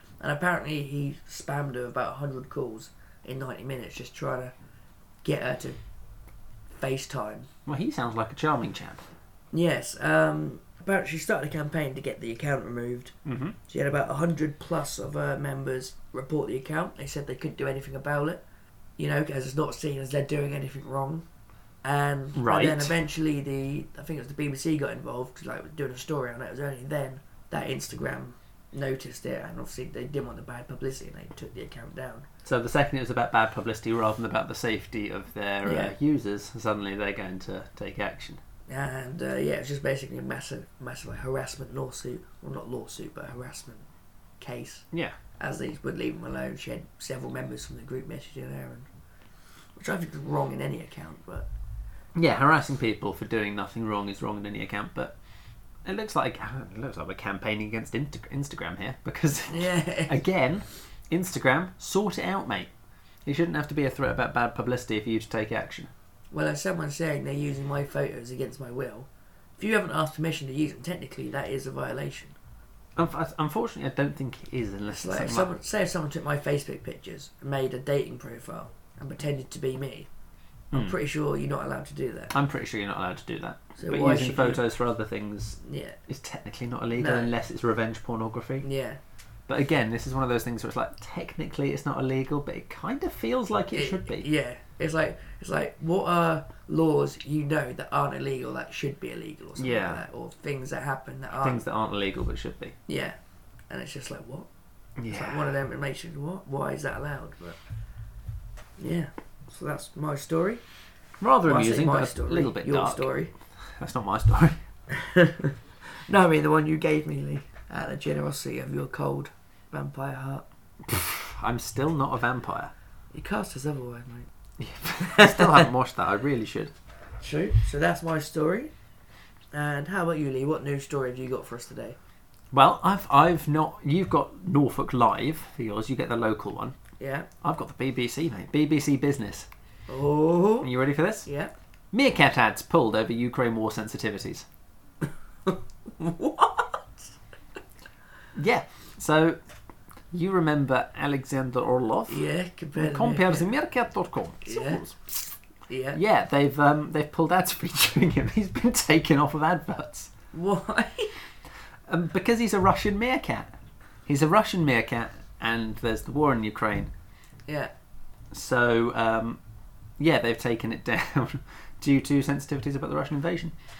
and apparently he spammed her about hundred calls in ninety minutes, just trying to get her to FaceTime. Well, he sounds like a charming chap. Yes, um, apparently she started a campaign to get the account removed. Mm-hmm. She had about hundred plus of her members report the account. They said they couldn't do anything about it, you know, because it's not seen as they're doing anything wrong. And, Right. and then eventually the I think it was the BBC got involved, 'cause, like doing a story on it. It was only then that Instagram noticed it, and obviously they didn't want the bad publicity, and they took the account down. So the second it was about bad publicity rather than about the safety of their uh, Yeah. users, suddenly they're going to take action. And uh, yeah, it was just basically a massive, massive like, harassment lawsuit. Well, not lawsuit, but harassment case. Yeah. as they would leave him alone. She had several members from the group messaging her, and, which I think is wrong in any account. But Yeah, harassing people for doing nothing wrong is wrong in any account, but it looks like it looks like we're campaigning against Insta- Instagram here because yeah, again, Instagram, sort it out, mate. It shouldn't have to be a threat about bad publicity for you to take action. well, as someone's saying, they're using my photos against my will. If you haven't asked permission to use them, technically that is a violation. Unf- Unfortunately, I don't think it is unless It's it's like if something someone, say if someone took my Facebook pictures and made a dating profile and pretended to be me, I'm Hmm. pretty sure you're not allowed to do that. I'm pretty sure you're not allowed to do that. So but why using should photos for other things You, yeah, is technically not illegal No. unless it's revenge pornography. yeah. But again, this is one of those things where it's like technically it's not illegal, but it kind of feels like it, should be. Yeah, it's like it's like what are laws you know that aren't illegal that should be illegal or something Yeah. like that, or things that happen that aren't. Things that aren't illegal but should be. Yeah, and it's just like what? It's like Yeah. one of them. It makes you what? Why is that allowed? But yeah, so that's my story. Rather Well, I say amusing, my but story. a little bit your dark. story. That's not my story. No, I mean the one you gave me, Lee, out of the generosity of your cold vampire heart. I'm still not a vampire. You cast us otherwise, mate. I still haven't watched that. I really should. True. So that's my story. And how about you, Lee? What new story have you got for us today? Well, I've I've not. You've got Norfolk Live for yours. You get the local one. Yeah. I've got the BBC, mate. BBC Business. Oh. Are you ready for this? Yeah. Meerkat ads pulled over Ukraine war sensitivities. What? Yeah. So You remember Alexander Orlov? Yeah, compared to Compares America. America.com. Yeah. Yeah. Yeah, they've um, they've pulled ads featuring him. He's been taken off of adverts Why? um, because he's a Russian meerkat. He's a Russian meerkat, and there's the war in Ukraine. yeah. So um, yeah, they've taken it down due to sensitivities about the Russian invasion.